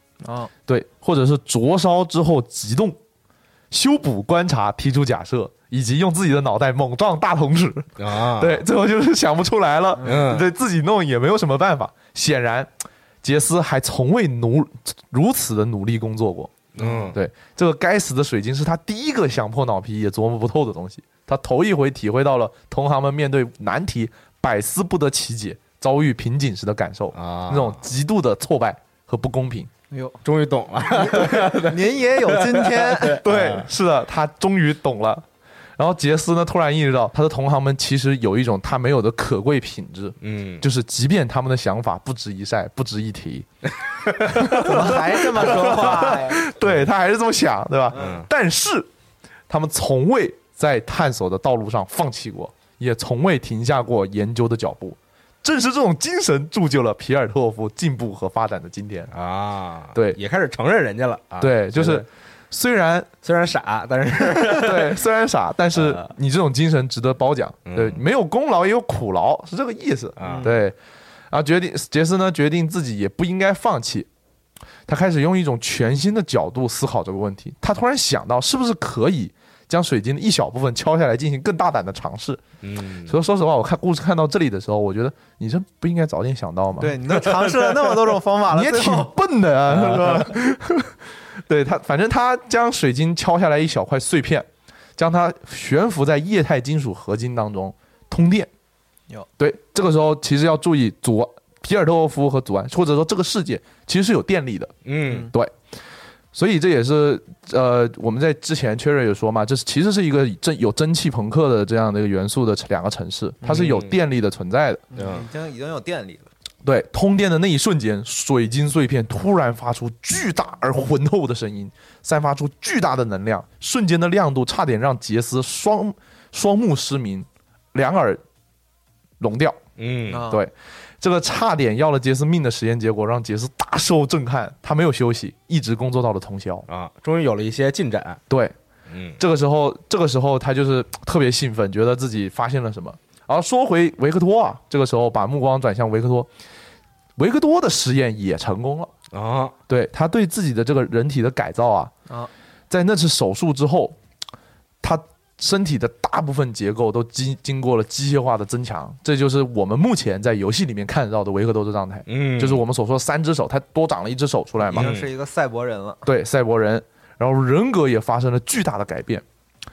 啊、对，或者是灼烧之后急冻、修补、观察、提出假设，以及用自己的脑袋猛撞大同指。啊，对，最后就是想不出来了，嗯对自己弄也没有什么办法。显然，杰斯还从未努如此的努力工作过。嗯对，这个该死的水晶是他第一个想破脑皮也琢磨不透的东西。他头一回体会到了同行们面对难题百思不得其解、遭遇瓶颈时的感受，啊，那种极度的挫败和不公平。哎呦，终于懂了，您也有哎今天， 对，是的，他终于懂了。然后杰斯呢，突然意识到他的同行们其实有一种他没有的可贵品质， 嗯，就是即便他们的想法不值一晒、不值一提，怎么还这么说话呀？对他还是这么想，对吧？嗯但是他们从未在探索的道路上放弃过，也从未停下过研究的脚步。正是这种精神铸就了皮尔特夫进步和发展的今天。啊，对也开始承认人家了啊，对，就觉是得虽然虽然傻，但是 对，虽然傻，但是呃你这种精神值得褒奖。嗯对，没有功劳也有苦劳，是这个意思。啊对，啊，决定杰斯呢，决定自己也不应该放弃。他开始用一种全新的角度思考这个问题。他突然想到，是不是可以将水晶的一小部分敲下来，进行更大胆的尝试？嗯所以说实话，我看故事看到这里的时候，我觉得你这不应该早点想到吗？对，你都尝试了那么多种方法 了，你也最挺后啊笨的呀，是吧？ 对他，反正他将水晶敲下来一小块碎片，将它悬浮在液态金属合金当中通电哟。对，这个时候其实要注意阻皮尔特沃夫和阻碍，或者说这个世界其实是有电力的。嗯所以这也是呃，我们在之前确认有说嘛，这是其实是一个蒸有蒸汽朋克的这样的一个元素的两个城市，它是有嗯电力的存在的。嗯已经已经有电力了。对，通电的那一瞬间，水晶碎片突然发出巨大而浑厚的声音，散发出巨大的能量，瞬间的亮度差点让杰斯双双目失明，两耳聋掉。嗯啊对这个差点要了杰斯命的实验结果，让杰斯大受震撼。他没有休息，一直工作到了通宵。啊，终于有了一些进展，对，嗯这个时候，这个时候他就是特别兴奋，觉得自己发现了什么。然后说回维克托啊，这个时候把目光转向维克托，维克多的实验也成功了。啊，对他对自己的这个人体的改造啊，啊在那次手术之后，他身体的大部分结构都经经过了机械化的增强，这就是我们目前在游戏里面看到的维克多的状态，嗯，就是我们所说的三只手，他多长了一只手出来已嘛，经是一个赛博人了，对，赛博人，然后人格也发生了巨大的改变，